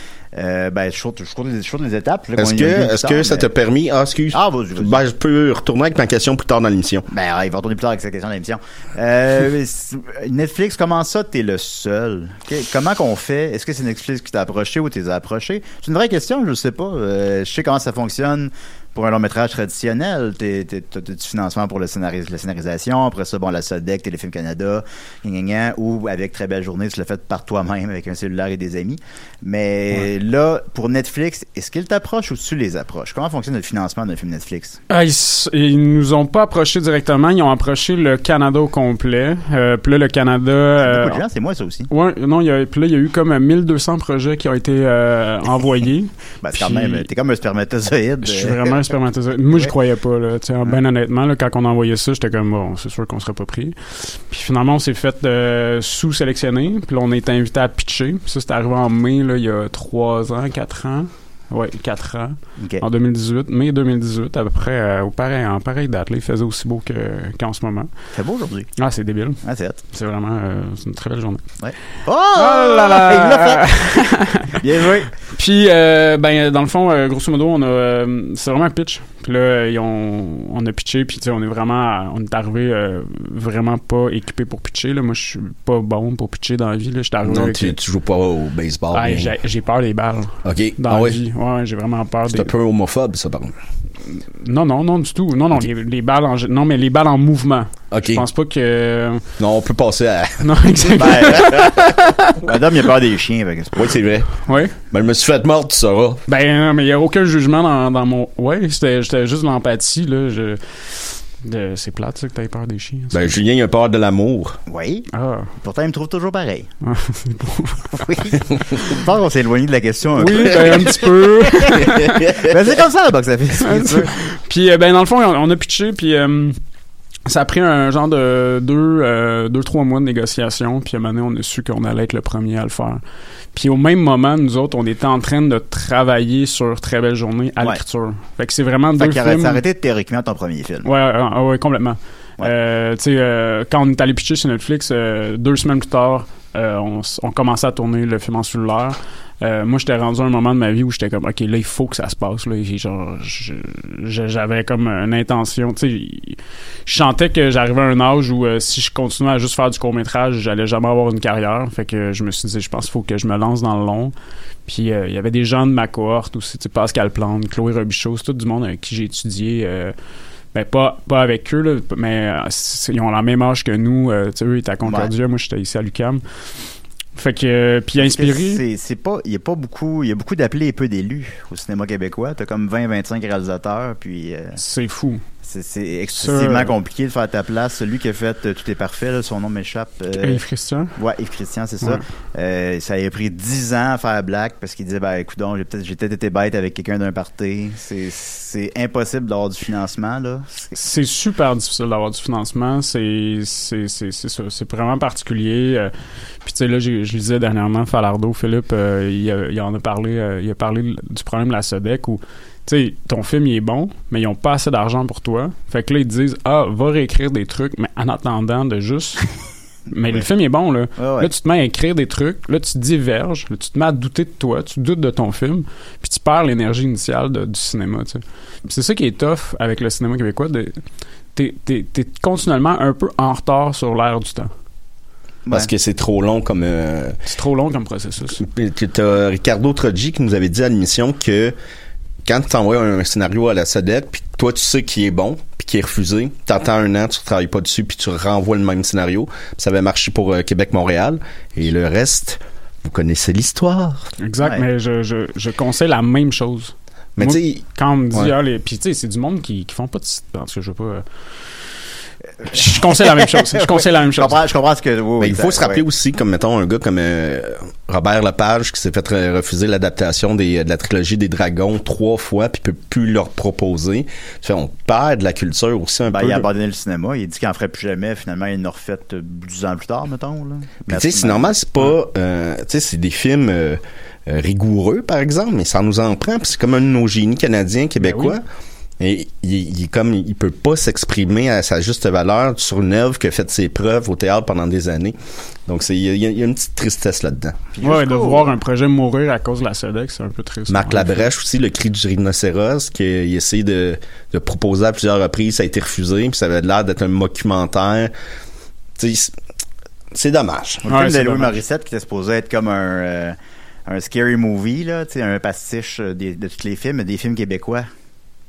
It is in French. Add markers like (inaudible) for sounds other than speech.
Euh, ben, je cours, je les, étapes. Est-ce que, plus est-ce que ça t'a permis, ah, excuse. Ah, vas-y. Ben, je peux retourner avec ma question plus tard dans l'émission. Ben, ouais, il va retourner plus tard avec cette question de l'émission. Euh, (laughs) Netflix, comment ça, t'es le seul? Comment qu'on fait? Est-ce que c'est Netflix qui t'a approché ou t'es approché? C'est une vraie question, je sais pas. Euh, je sais comment ça fonctionne pour un long métrage traditionnel. T'es- T'as du financement pour le scénaris- la scénarisation. Après ça, bon, la SODEC, Téléfilm Canada, gna, gna, ou avec Très Belle Journée, tu l'as fait par toi-même avec un cellulaire et des amis. Mais là, pour Netflix, est-ce qu'ils t'approchent ou tu les approches? Comment fonctionne le financement d'un film Netflix? Ah, ils, ils nous ont pas approché directement, ils ont approché le Canada au complet. Euh, puis là, le Canada. euh, c'est moi ça aussi. Ouais, non, il y a, puis là, il y a eu comme 1200 projets qui ont été euh, envoyés. (laughs) Ben, c'est quand même, t'es comme un spermatozoïde. Je suis euh, vraiment un spermatozoïde. Moi, je croyais pas, là. Tu sais, ben honnêtement, là, quand on a envoyé ça, j'étais comme, bon, c'est sûr qu'on serait pas pris. Puis finalement, on s'est fait euh, sous-sélectionner. Puis là, on été invité à pitcher. Ça, c'était arrivé en mai, là, il y a 3 ans, 4 ans. Ouais, 4 ans. En 2018, mai 2018, à peu près, euh, au pareil, en pareille date. Là, il faisait aussi beau que, qu'en ce moment. C'est beau aujourd'hui. Ah, c'est débile. Ah, c'est vraiment euh, c'est une très belle journée. Oh! Oh là là! Il l'a fait! (laughs) Bien joué! Puis, euh, ben, dans le fond, euh, grosso modo, on a, euh, c'est vraiment un pitch. Puis là, ils ont, on a pitché, puis tu sais, on est vraiment, on est arrivé euh, vraiment pas équipé pour pitcher. Là. Moi, je suis pas bon pour pitcher dans la vie. Là. J'étais arrivé Non, tu, tu joues pas au baseball. Ah, j'ai, j'ai peur des balles OK. dans ah la vie. Ouais, ouais, j'ai vraiment peur C'est des. un peu homophobe, ça, par contre. Non, non, non, du tout. Non, non, les, les balles en, gé- non, mais les balles en mouvement. OK. Je pense pas que. Non, on peut passer à. (laughs) Non, exactement. Ben, (laughs) Madame, il a peur des chiens. pas- Oui, c'est vrai. Ouais. Ben, je me suis fait mordre, tu sauras. Ben, non, mais il y a aucun jugement dans, dans mon. Ouais, c'était, j'étais juste de l'empathie là. Je... C'est plate ça que t'aies peur des chiens. Ben, Julien, il a peur de l'amour. Oui. Ah. Pourtant, il me trouve toujours pareil. Ah, (laughs) c'est beau. (laughs) Oui. Je pense qu'on s'est éloigné de la question un Oui, peu. ben, un petit peu. (laughs) Ben, c'est comme ça, le box office. c'est sûr. puis, euh, ben, dans le fond, on, on a pitché, puis euh, ça a pris un genre de deux, euh, deux trois mois de négociation, puis à un moment donné, on a su qu'on allait être le premier à le faire. Puis au même moment, nous autres, on était en train de travailler sur Très belle journée à Ouais. l'écriture. Fait que c'est vraiment Fait deux qu'il films. ça arrêtait théoriquement ton premier film. Ouais, ouais, ouais, ouais, complètement. Euh, tu sais, euh, quand on est allé pitcher sur Netflix, euh, deux semaines plus tard, euh, on, on commençait à tourner le film en cellulaire. Euh, moi, j'étais rendu à un moment de ma vie où j'étais comme, OK, là, il faut que ça se passe. Là. Et genre, j'avais comme une intention. Tu sais, je sentais que j'arrivais à un âge où euh, si je continuais à juste faire du court-métrage, j'allais jamais avoir une carrière. Fait que je me suis dit, je pense qu'il faut que je me lance dans le long. Puis euh, il y avait des gens de ma cohorte aussi, tu sais, Pascal Plante, Chloé Robichaud, c'est tout du monde avec qui j'ai étudié. ben pas, pas avec eux, là, mais euh, ils ont la même âge que nous. euh, tu sais, eux, ils étaient à Concordia, moi j'étais ici à l'UQAM. Fait que, euh, puis inspiré. c'est- C'est pas, il y a pas beaucoup, il y a beaucoup d'appelés et peu d'élus au cinéma québécois. T'as comme 20-25 réalisateurs, puis euh, C'est fou. C'est excessivement Ça- compliqué de faire ta place. Celui qui a fait euh, Tout est parfait, là, son nom m'échappe. euh, Yves Christian. Ouais, Yves Christian, c'est ça. Ouais. Euh, ça a pris 10 ans à faire Black parce qu'il disait, ben, écoute, j'ai peut-être j'ai peut-être été bête avec quelqu'un d'un party. C'est- impossible d'avoir du financement, là. C'est- super difficile d'avoir du financement. C'est c'est c'est c'est ça. C'est vraiment particulier. Puis tu sais là, je lisais dernièrement Falardeau, Philippe, il, a- il en a parlé. il a parlé du problème de la Sodec où sais ton film il est bon, mais ils ont pas assez d'argent pour toi. Fait que là ils te disent ah va réécrire des trucs, mais en attendant de juste. (laughs) Mais le film est bon là. Ouais, ouais. Là, tu te mets à écrire des trucs, là, tu diverges, là, tu te mets à douter de toi, tu doutes de ton film, puis tu perds l'énergie initiale de- du cinéma, tu sais. C'est ça qui est tough avec le cinéma québécois, de, t'es, t'es- t'es continuellement un peu en retard sur l'ère du temps. Parce Ouais. que c'est trop long comme... euh, C'est trop long comme processus. Tu T'as Ricardo Troggi qui nous avait dit à l'émission que quand tu t'envoies un scénario à la Sodette, puis toi tu sais qui est bon, puis qui est refusé, t'attends un an, tu travailles pas dessus, puis tu renvoies le même scénario. Ça avait marché pour euh, Québec-Montréal. Et le reste, vous connaissez l'histoire. Exact, Ouais. mais je, je, je conseille la même chose. Mais tu sais, Quand on me dit, Ouais. ah, les... puis tu sais, c'est du monde qui, qui font pas de. Tout cas, je veux pas. euh, Je conseille la même chose. Je (laughs) conseille la même Je chose. comprends, je comprends ce que. oui, ben, oui, il faut se rappeler ouais. aussi, comme mettons un gars comme euh, Robert Lepage qui s'est fait re- refuser l'adaptation de la trilogie des Dragons trois fois, puis peut plus leur proposer. On perd de la culture aussi un Ben, peu. il a abandonné le cinéma. Il a dit qu'il en ferait plus jamais. Finalement, il en a refait euh, 12 ans plus tard, mettons. Tu sais, c'est normal, c'est pas, euh, tu sais, c'est des films euh, rigoureux, par exemple, mais ça nous en prend. C'est comme un de nos génies canadiens, québécois. Et il, il est comme, il peut pas s'exprimer à sa juste valeur sur une œuvre qui a fait ses preuves au théâtre pendant des années. Donc, c'est, il y, a- il y a une petite tristesse là-dedans. Ouais, de voir un projet mourir à cause de la SEDEC, c'est un peu triste. Marc. Labrèche aussi, le cri du rhinocéros, qui a il a essayé de, de proposer à plusieurs reprises, ça a été refusé, puis ça avait l'air d'être un documentaire. C'est- dommage. Le Ouais, film de Louis dommage. Morissette qui était supposé être comme un, euh, un scary movie, là, un pastiche euh, de tous les films, des films québécois.